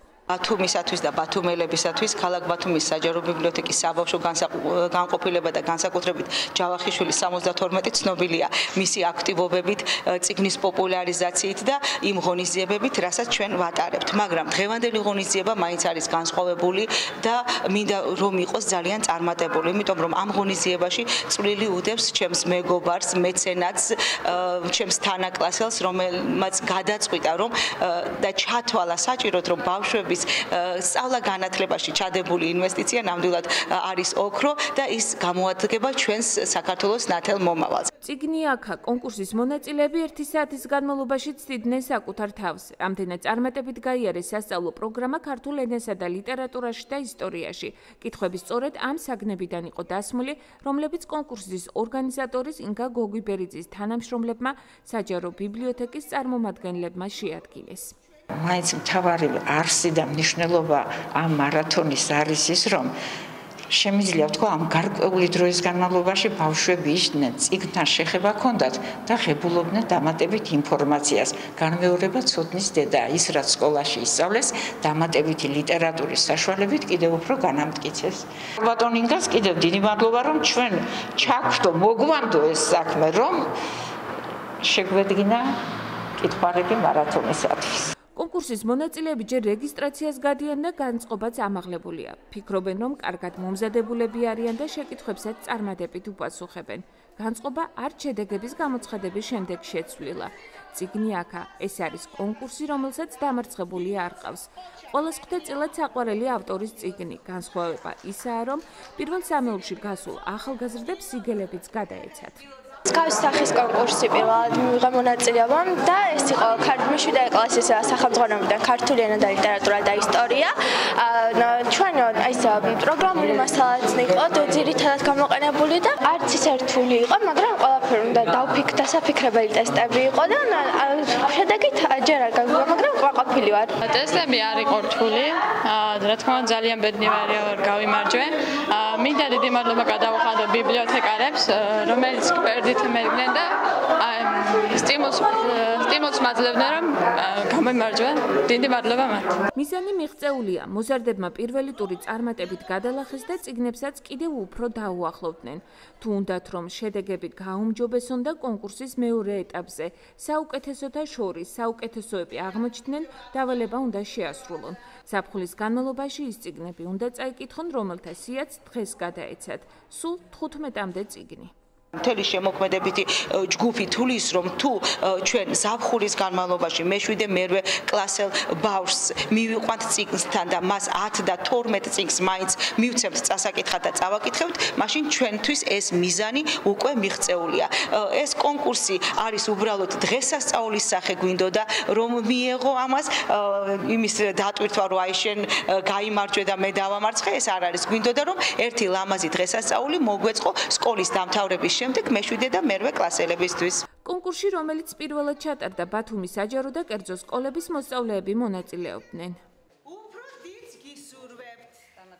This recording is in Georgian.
ბათუმისათვის და ბათუმელებისათვის ქალაქ ბათუმის საჯარო ბიბლიოთეკის საბავშვო განყოფილება და განსაკუთრებით ჯავახიშვილის 72 ცნობილია მისი აქტივობებით, ციგნის პოპულარიზაციით და იმ ღონისძიებებით, რასაც ჩვენ ვატარებთ. მაგრამ დღევანდელი ღონისძიება მაინც არის განსხვავებული და მინდა რომ იყოს ძალიან წარმატებული, იმიტომ რომ ამ ღონისძიებაში წვლილი უდევს ჩემს მეგობარს, მეცენატს, ჩემს თანაკლასელს, რომელმაც გადაწყვიტა რომ და ჩათვალა საჭიროდ რომ ბავშვები არის სწავლა განათლებაში ჩადებული ინვესტიცია ნამდვილად არის ოქრო და ის გამოადგება ჩვენს საქართველოს ნათელ მომავალს. ციგნი აქა კონკურსის მონაწილეები 1 საათის განმავლობაში ცდიდნენ საკუთარ თავს. რამდენად წარმატებით გაიარეს სასწავლო პროგრამა ქართულ ენასა და ლიტერატურაში და ისტორიაში. კითხვები სწორედ ამ საგნებიდან იყო დასმული, რომლებიც კონკურსის ორგანიზატორის ინგა გოგვიბერიძის თანამშრომლებმა საჯარო ბიბლიოთეკის წარმომადგენლებმა შეადგინეს. მაინც მთავარი არსი და მნიშვნელობა ამ მარათონის არის ის, რომ შემიძლია ვთქვა ამ გარკვეული დროის განმავლობაში ბავშვები ისდნენ ციგნთან შეხება ქონდათ და ღებულობდნენ დამატებით ინფორმაციას. განმეორება ცოდნის დედა ის რაც სკოლაში ისწავლეს, დამატებითი ლიტერატურის საშუალებით კიდევ უფრო განამტკიცეს. ბატონინგას კიდევ დიდი მადლობა რომ ჩვენ ჩაგვდო მოგვამდო ეს საქმე რომ შეგვედგინა კითხვარები მარათონისათვის. კონკურსის მონაწილეები ჯერ რეგისტრაციას გადიან და განწყობაც ამაღლებულია. ფიქრობენ, რომ კარგად მომზადებულები არიან და შეკითხვებსაც წარმატებით უპასუხებენ. განწყობა არ შედეგების გამოცხადების შემდეგ შეცვლილა. ციგნი აქა, ეს არის კონკურსი, რომელსაც დამარცხებული არ ყავს. ყოველს ხვდა წილად საყვარელი ავტორის ციგნი. განსხვავება ისაა, რომ პირველ სამეულში გასულ ახალგაზრდებს სიგელებიც გადაეცათ. სკაუს სახის კონკურსი პირველად მივიღე მონაწილეობა და ეს იყო ქართლში და კლასის სახელმძღვანელობიდან ქართული ენა და ლიტერატურა და ისტორია. ჩვენ ეს პროგრამული მასალაც იყო ძირითადად გამოყენებული და არც ის ერთული იყო, მაგრამ ყველაფერი უნდა დავფიქრ და საფიქრებელი ტესტები იყო და შედეგით ჯერ არ გავიგო, მაგრამ ყვაყფილი ვარ. ტესტები არ იყო რთული. რა თქმა უნდა ძალიან ბედნიერი ვარ გავიმარჯვე. მინდა დიდი მადლობა გადავხადო ბიბლიოთეკარებს, რომელიც კვერდით მერგნენ და სტიმულს სტიმულს მაძლევდნენ რომ გამომარჯვე. დიდი მადლობა მათ. მიზანი მიღწეულია. მოზარდებმა პირველი ტური წარმატებით გადალახეს და ციგნებსაც კიდევ უფრო დაუახლოვდნენ. თუ უნდათ რომ შედეგები გაუმჯობესონ და კონკურსის მეორე ეტაპზე საუკეთესოთა შორის საუკეთესოები აღმოჩნდნენ, დავალება უნდა შეასრულონ. საფხულის განმავლობაში ის ციგნები უნდა წაიკითხონ, რომელთა სიაც დღეს გადაეცათ. სულ 15-მდე ციგნი. მთელი შემოქმედებითი ჯგუფი თulis რომ თუ ჩვენ ზაფხულის განმავლობაში მეშვიდე მერვე კლასელ ბავშვს მივიყვანთ ციგნთან და მას 10 და 12 ციგნს მაინც მივცემთ წასაკითხად და წავაკითხებთ, მაშინ ჩვენთვის ეს მიზანი უკვე მიღწეულია. ეს კონკურსი არის უბრალოდ დღესასწაულის სახე გვინდოდა რომ მიეღო ამას იმის დატვირთვა რომ აი შენ გაიმარჯვე და მე დავამარცხე, ეს არ არის გვინდოდა რომ ერთი ლამაზი დღესასწაული მოგვეწყო სკოლის დამთავრების შემდეგ მეშვიდე და მერვე კლასელებისთვის. კონკურსში, რომელიც პირველად ჩატარდა ბათუმის საჯარო და კერძო სკოლების მოსწავლეები მონაწილეობდნენ.